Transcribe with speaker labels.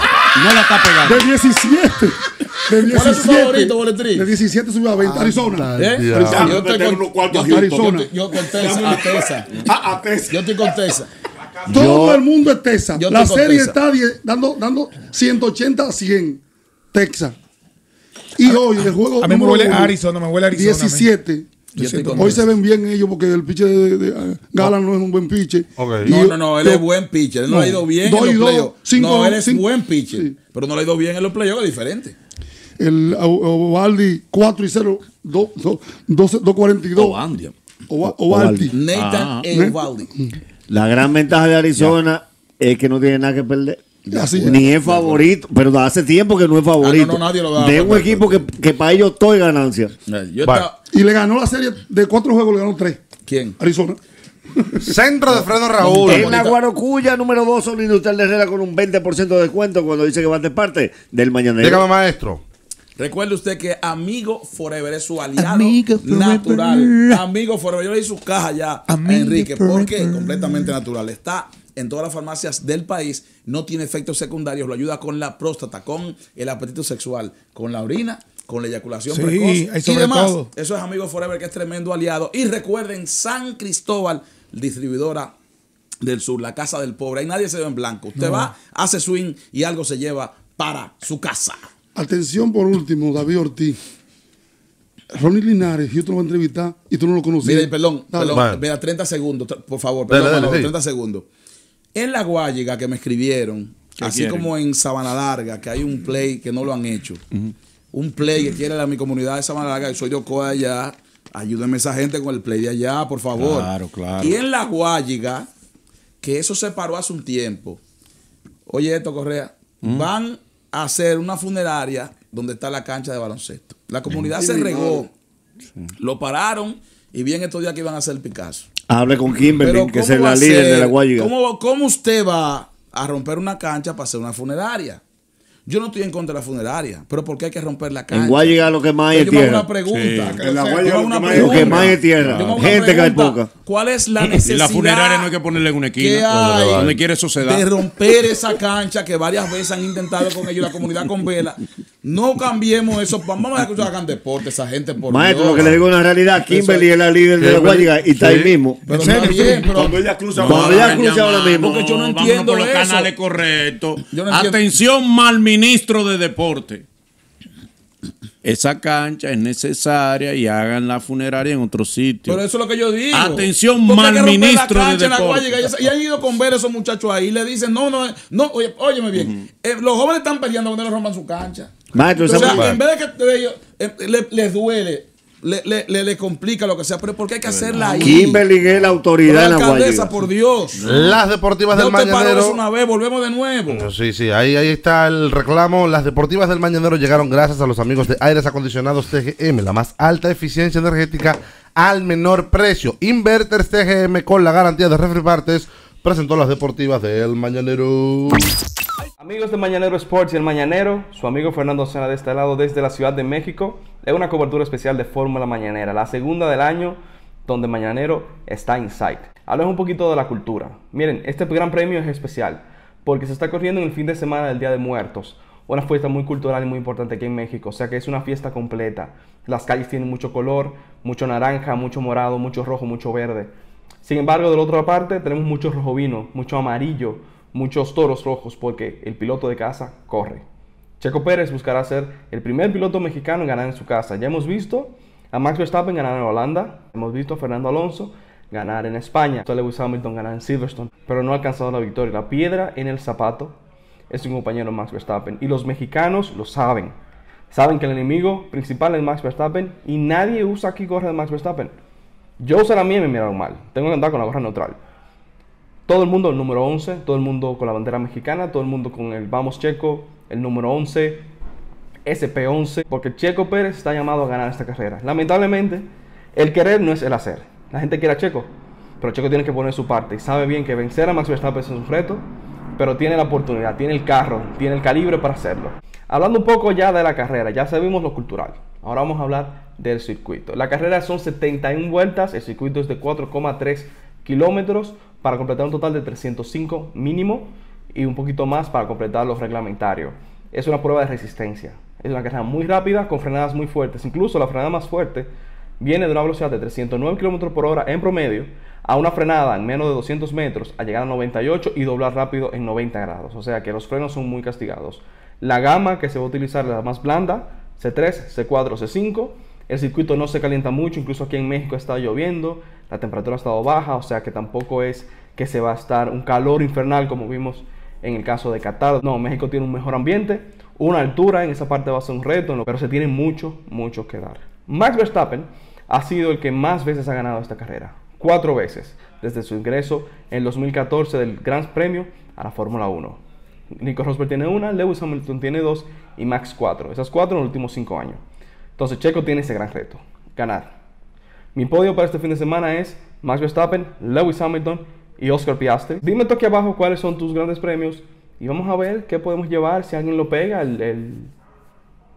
Speaker 1: no la está pegando.
Speaker 2: de 17. De 17.
Speaker 3: ¿Cuál es tu favorito, Boletrín?
Speaker 2: De 17 subió a 20. Arizona.
Speaker 3: ¿Eh?
Speaker 4: Ya.
Speaker 3: Arizona. Yo
Speaker 5: Yo
Speaker 3: estoy
Speaker 5: tengo
Speaker 3: con
Speaker 5: unos cuantos
Speaker 3: yo estoy-
Speaker 2: Houston.
Speaker 3: yo- Yo con Tesa, a Tesa.
Speaker 5: Ah, a Tessa.
Speaker 3: Yo estoy con Tesa.
Speaker 2: Todo el mundo es Texas.
Speaker 3: Yo
Speaker 2: La
Speaker 3: estoy con
Speaker 2: serie
Speaker 3: Texas.
Speaker 2: está die- dando, dando 180 a 100. Texas. Y
Speaker 3: Ah,
Speaker 2: hoy el juego.
Speaker 6: A mí me
Speaker 2: número
Speaker 6: huele
Speaker 2: uno,
Speaker 6: Arizona, me huele Arizona. a mí.
Speaker 2: 17.
Speaker 3: Yo estoy con
Speaker 2: Hoy
Speaker 3: Texas.
Speaker 2: se ven bien ellos porque el piche de, de- de- Gala no es un buen piche.
Speaker 4: Ok.
Speaker 2: Y
Speaker 3: No, no, no, él
Speaker 2: yo-
Speaker 3: es buen pitcher. Él no,
Speaker 2: No.
Speaker 3: le ha ido bien
Speaker 2: Dos y
Speaker 3: en los
Speaker 2: dos,
Speaker 3: playoffs.
Speaker 2: cinco,
Speaker 3: no, él es
Speaker 2: cinco.
Speaker 3: buen pitcher.
Speaker 2: Sí.
Speaker 3: Pero no le ha ido bien en los playoffs, es diferente.
Speaker 2: El O- O- Ovaldi 4 y 0, 242.
Speaker 1: Obandia.
Speaker 2: Ovaldi. Ovaldi.
Speaker 3: Nathan
Speaker 1: Ah.
Speaker 3: Eovaldi.
Speaker 7: La gran ventaja de Arizona es que no tiene nada que perder.
Speaker 2: Así es.
Speaker 7: Ni es favorito, pero hace tiempo que no es favorito.
Speaker 3: no, nadie lo va a
Speaker 7: de un
Speaker 3: perder,
Speaker 7: equipo que, que para ellos todo es ganancia.
Speaker 3: Eh, Yo
Speaker 4: Vale.
Speaker 3: estaba-
Speaker 2: Y le ganó la serie de cuatro juegos, le ganó tres.
Speaker 3: ¿Quién?
Speaker 2: Arizona.
Speaker 4: Centro de Fredo Raúl.
Speaker 7: En la Guarocuya, número 2, son Industrial de Herrera con un 20% de descuento cuando dice que va de parte del Mañanero.
Speaker 4: Dígame, maestro.
Speaker 3: Recuerde usted que Amigo Forever es su aliado
Speaker 6: Amigo Forever.
Speaker 3: natural. Amigo Forever. Yo le hice su caja ya a
Speaker 6: Amigo
Speaker 3: Enrique
Speaker 6: Forever.
Speaker 3: porque completamente natural. Está en todas las farmacias del país. No tiene efectos secundarios. Lo ayuda con la próstata, con el apetito sexual, con la orina, con la eyaculación
Speaker 6: Sí, y
Speaker 3: precoz y
Speaker 6: sobre
Speaker 3: demás.
Speaker 6: todo.
Speaker 3: Eso es Amigo Forever que es tremendo aliado. Y recuerden, San Cristóbal, distribuidora del sur, la casa del pobre. Ahí nadie se ve en blanco. Usted va, hace swing y algo se lleva para su casa.
Speaker 2: Atención por último, David Ortiz. Ronnie Linares, yo te lo voy a entrevistar y tú no lo conocías.
Speaker 3: Mira, y perdón,
Speaker 2: Dale.
Speaker 3: perdón,
Speaker 4: Vale.
Speaker 3: mira, 30 segundos, tr- por favor,
Speaker 4: Dale,
Speaker 3: perdón,
Speaker 4: dale,
Speaker 3: Manolo,
Speaker 4: sí.
Speaker 3: 30 segundos. En la Guayiga que me escribieron, así
Speaker 1: quieren?
Speaker 3: como en Sabana Larga, que hay un play que no lo han hecho, un play que quiere la, mi comunidad de Sabana Larga, que soy de Ocoa de allá, ayúdenme a esa gente con el play de allá, por favor.
Speaker 1: Claro, claro.
Speaker 3: Y en la Guayiga, que eso se paró hace un tiempo, oye esto, Correa,
Speaker 7: Mm.
Speaker 3: van a hacer una funeraria donde está la cancha de baloncesto. La comunidad se regó. Lo pararon y bien estos días que iban a hacer Picasso.
Speaker 7: Hable con
Speaker 3: Pero
Speaker 7: Kimberly, que
Speaker 3: ¿cómo
Speaker 7: es
Speaker 3: va
Speaker 7: la
Speaker 3: a
Speaker 7: líder
Speaker 3: ser?
Speaker 7: de la Guayiga.
Speaker 3: ¿Cómo, cómo usted va a romper una cancha para hacer una funeraria? Yo no estoy en contra de la funeraria, pero ¿por qué hay que romper la cancha?
Speaker 7: En Guayiga lo que más hay es
Speaker 3: Yo me hago
Speaker 7: tierra.
Speaker 3: una pregunta.
Speaker 5: En la
Speaker 3: Yo me
Speaker 5: Guayiga
Speaker 3: hago
Speaker 5: lo
Speaker 3: una
Speaker 5: que más hay-
Speaker 7: Lo que
Speaker 3: pregunta.
Speaker 7: más hay es tierra.
Speaker 3: Yo me hago una
Speaker 7: Gente que hay
Speaker 3: pregunta.
Speaker 7: poca.
Speaker 3: ¿Cuál es la
Speaker 1: Y
Speaker 3: necesidad?
Speaker 1: la funeraria no hay que ponerle en una
Speaker 3: ¿Qué
Speaker 1: esquina.
Speaker 3: hay?
Speaker 1: Donde quiere sociedad.
Speaker 3: de romper esa cancha que varias veces han intentado con ellos la comunidad con vela. No cambiemos eso. Vamos a escuchar que hagan deporte esa gente por
Speaker 7: Maestro, lo
Speaker 3: Dios.
Speaker 7: que le digo es una realidad. Kimberly
Speaker 3: Eso-
Speaker 7: es la líder de la
Speaker 4: Kimberly,
Speaker 7: Guayiga y está
Speaker 4: sí.
Speaker 7: ahí mismo.
Speaker 3: Pero está bien, pero-
Speaker 5: Cuando ella cruza
Speaker 7: Cuando
Speaker 5: la-
Speaker 7: ella cruza ahora
Speaker 1: Ah,
Speaker 7: mismo.
Speaker 3: Porque yo no
Speaker 1: Vámonos
Speaker 3: entiendo
Speaker 1: por los
Speaker 3: eso.
Speaker 1: canales correctos.
Speaker 3: Yo no entiendo.
Speaker 1: Atención, mal ministro de deporte. Esa cancha es necesaria y hagan la funeraria en otro sitio.
Speaker 3: Pero eso es lo que yo digo.
Speaker 1: Atención,
Speaker 3: Porque hay
Speaker 1: mal
Speaker 3: que romper la
Speaker 1: ministro de
Speaker 3: cancha en la
Speaker 1: deporte.
Speaker 3: Guayiga. Y esa- Y han ido con ver esos muchachos ahí. Y le dicen, no, no, no, oye, óyeme bien. Eh, los jóvenes están peleando cuando le rompan su cancha.
Speaker 7: Maestro,
Speaker 3: O
Speaker 7: esa
Speaker 3: sea,
Speaker 7: mujer-
Speaker 3: en vez de que de ellos, eh, le- les duele, le, le, le- le complica lo que sea, pero ¿por qué hay que hacerla ahí?
Speaker 7: Kimberly es la
Speaker 3: Pero
Speaker 7: autoridad
Speaker 3: la
Speaker 7: en la
Speaker 3: alcaldesa,
Speaker 7: Guayiga.
Speaker 3: por Dios.
Speaker 4: Las deportivas
Speaker 3: Ya
Speaker 4: del
Speaker 3: usted paró eso
Speaker 4: mañanero.
Speaker 3: una vez, volvemos de nuevo.
Speaker 4: No, Sí, sí, ahí, ahí está el reclamo. Las deportivas del Mañanero llegaron gracias a los amigos de Aires Acondicionados TGM, la más alta eficiencia energética al menor precio. Inverters TGM con la garantía de Refri Partes presentó las deportivas del Mañanero.
Speaker 8: Amigos de Mañanero Sports y El Mañanero, su amigo Fernando Sena de este lado desde la Ciudad de México, es una cobertura especial de Fórmula Mañanera, la segunda del año donde Mañanero está en sight. Hablemos un poquito de la cultura. Miren, este gran premio es especial porque se está corriendo en el fin de semana del Día de Muertos, una fiesta muy cultural y muy importante aquí en México, o sea que es una fiesta completa. Las calles tienen mucho color, mucho naranja, mucho morado, mucho rojo, mucho verde. Sin embargo, de la otra parte tenemos mucho rojo vino, mucho amarillo, muchos toros rojos porque el piloto de casa corre. Checo Pérez buscará ser el primer piloto mexicano en ganar en su casa. Ya hemos visto a Max Verstappen ganar en Holanda, hemos visto a Fernando Alonso ganar en España, a Lewis Hamilton ganar en Silverstone, pero no ha alcanzado la victoria. La piedra en el zapato es su compañero Max Verstappen y los mexicanos lo saben. Saben que el enemigo principal es Max Verstappen y nadie usa aquí gorra de Max Verstappen. Yo usé la mía y me miraron mal. Tengo que andar con la gorra neutral. Todo el mundo el número 11, todo el mundo con la bandera mexicana, todo el mundo con el Vamos Checo, el número 11, SP11, porque Checo Pérez está llamado a ganar esta carrera. Lamentablemente, el querer no es el hacer. La gente quiere a Checo, pero Checo tiene que poner su parte y sabe bien que vencer a Max Verstappen es un reto, pero tiene la oportunidad, tiene el carro, tiene el calibre para hacerlo. Hablando un poco ya de la carrera, ya sabemos lo cultural. Ahora vamos a hablar del circuito. La carrera son 71 vueltas, el circuito es de 4,3 kilómetros para completar un total de 305 mínimo y un poquito más para completar los reglamentarios. Es una prueba de resistencia. Es una carrera muy rápida con frenadas muy fuertes. Incluso la frenada más fuerte viene de una velocidad de 309 km por hora en promedio a una frenada en menos de 200 metros a llegar a 98 y doblar rápido en 90 grados. O sea que los frenos son muy castigados. La gama que se va a utilizar es la más blanda, C3, C4, C5. El circuito no se calienta mucho, incluso aquí en México está lloviendo, la temperatura ha estado baja, o sea que tampoco es que se va a estar un calor infernal como vimos en el caso de Qatar. No, México tiene un mejor ambiente, una altura, en esa parte va a ser un reto, no, pero se tiene mucho, mucho que dar. Max Verstappen ha sido el que más veces ha ganado esta carrera, cuatro veces, desde su ingreso en 2014 del Gran Premio a la Fórmula 1. Nico Rosberg tiene una, Lewis Hamilton tiene dos y Max cuatro. Esas cuatro en los últimos cinco años. Entonces Checo tiene ese gran reto, ganar. Mi podio para este fin de semana es Max Verstappen, Lewis Hamilton y Oscar Piastri. Dime tú aquí abajo cuáles son tus grandes premios y vamos a ver qué podemos llevar si alguien lo pega el, el,